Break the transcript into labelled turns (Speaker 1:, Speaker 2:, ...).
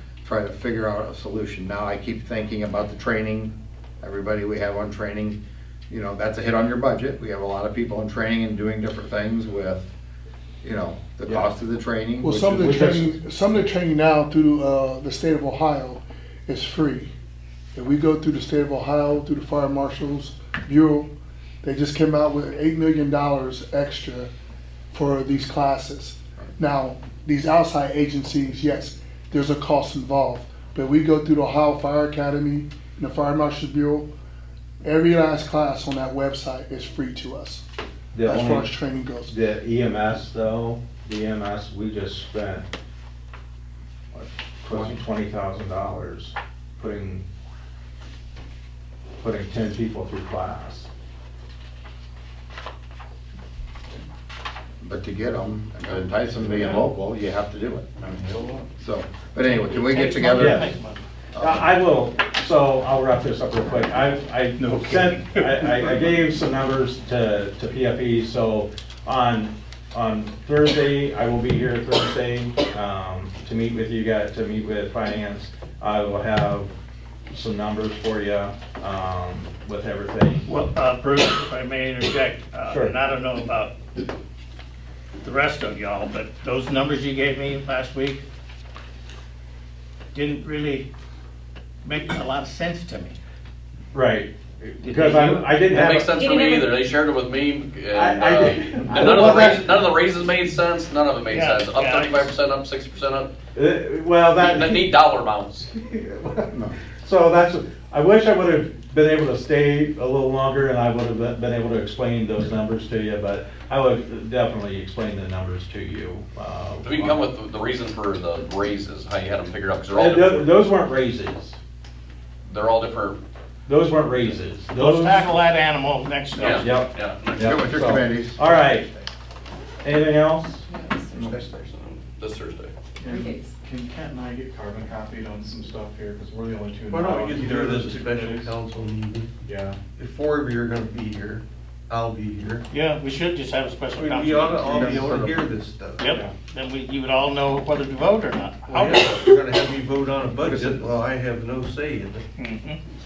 Speaker 1: try to figure out a solution. Now, I keep thinking about the training, everybody we have on training, you know, that's a hit on your budget. We have a lot of people in training and doing different things with, you know, the cost of the training.
Speaker 2: Well,
Speaker 1: which
Speaker 2: some of the
Speaker 1: is-
Speaker 2: training, some of the training now through uh, the state of Ohio is free. If we go through the state of Ohio, through the fire marshals bureau, they just came out with eight million dollars extra for these classes. Now, these outside agencies, yes, there's a cost involved, but we go through the Ohio Fire Academy and the Fire Marshals Bureau. Every last class on that website is free to us,
Speaker 3: The
Speaker 2: as far as
Speaker 3: only,
Speaker 2: training goes.
Speaker 3: the EMS though, the EMS, we just spent, what, close to twenty thousand dollars putting, putting ten people through class.
Speaker 1: But to get them, and to entice them to being local, you have to do it. I mean, So, but anyway, can we get together?
Speaker 3: Yes. I I will, so I'll wrap this up real quick. I, I sent, I, I- I gave some numbers to, to PFE, so on, on Thursday, I will be here Thursday, um, to meet with you guys, to meet with finance. I will have some numbers for you, um, with everything.
Speaker 4: Well, uh, Bruce, if I may interject, uh,
Speaker 3: Sure.
Speaker 4: and I don't know about the rest of y'all, but those numbers you gave me last week didn't really make a lot of sense to me.
Speaker 3: Right, because I'm, I didn't
Speaker 5: That makes
Speaker 3: have,
Speaker 5: sense for me either. They shared it with me, and, uh,
Speaker 3: I- I did-
Speaker 5: and none of
Speaker 3: Well,
Speaker 5: the
Speaker 3: that's-
Speaker 5: raises, none of the raises made sense. None of it made
Speaker 4: Yeah,
Speaker 5: sense. Up
Speaker 4: yeah,
Speaker 5: thirty-five percent, up sixty percent, up.
Speaker 3: Uh, well, that.
Speaker 5: That need dollar amounts.
Speaker 3: So that's, I wish I would have been able to stay a little longer and I would have been- been able to explain those numbers to you, but I would definitely explain the numbers to you. uh,
Speaker 5: We can come with the- the reason for the raises, how you had them figured out, because they're all
Speaker 3: Uh, tho-
Speaker 5: different.
Speaker 3: Those weren't raises.
Speaker 5: They're all different.
Speaker 3: Those weren't raises.
Speaker 4: Let's
Speaker 3: Those.
Speaker 4: tackle that animal next
Speaker 5: Yeah,
Speaker 4: time.
Speaker 3: Yep.
Speaker 5: yeah.
Speaker 3: yeah,
Speaker 1: Get with your
Speaker 3: so-
Speaker 1: committees.
Speaker 3: All right. Anything else?
Speaker 5: This Thursday.
Speaker 6: Three
Speaker 7: Can Kent and I get carbon copied on some stuff here, because we're the only two. in
Speaker 8: Why don't we
Speaker 7: town.
Speaker 8: get
Speaker 7: Either
Speaker 8: through
Speaker 7: of
Speaker 8: this
Speaker 7: those two
Speaker 8: special
Speaker 7: days.
Speaker 8: council meeting?
Speaker 7: Yeah.
Speaker 8: If four of you are gonna be here, I'll be here.
Speaker 4: Yeah, we should just have a special
Speaker 8: We
Speaker 4: council.
Speaker 8: we ought to
Speaker 4: meeting.
Speaker 8: all be able to hear this stuff.
Speaker 4: Yep, then we, you would all know whether to vote or not.
Speaker 8: Well, yeah, if You're gonna have me vote on a budget, well, I have no say in it.
Speaker 4: Mhm.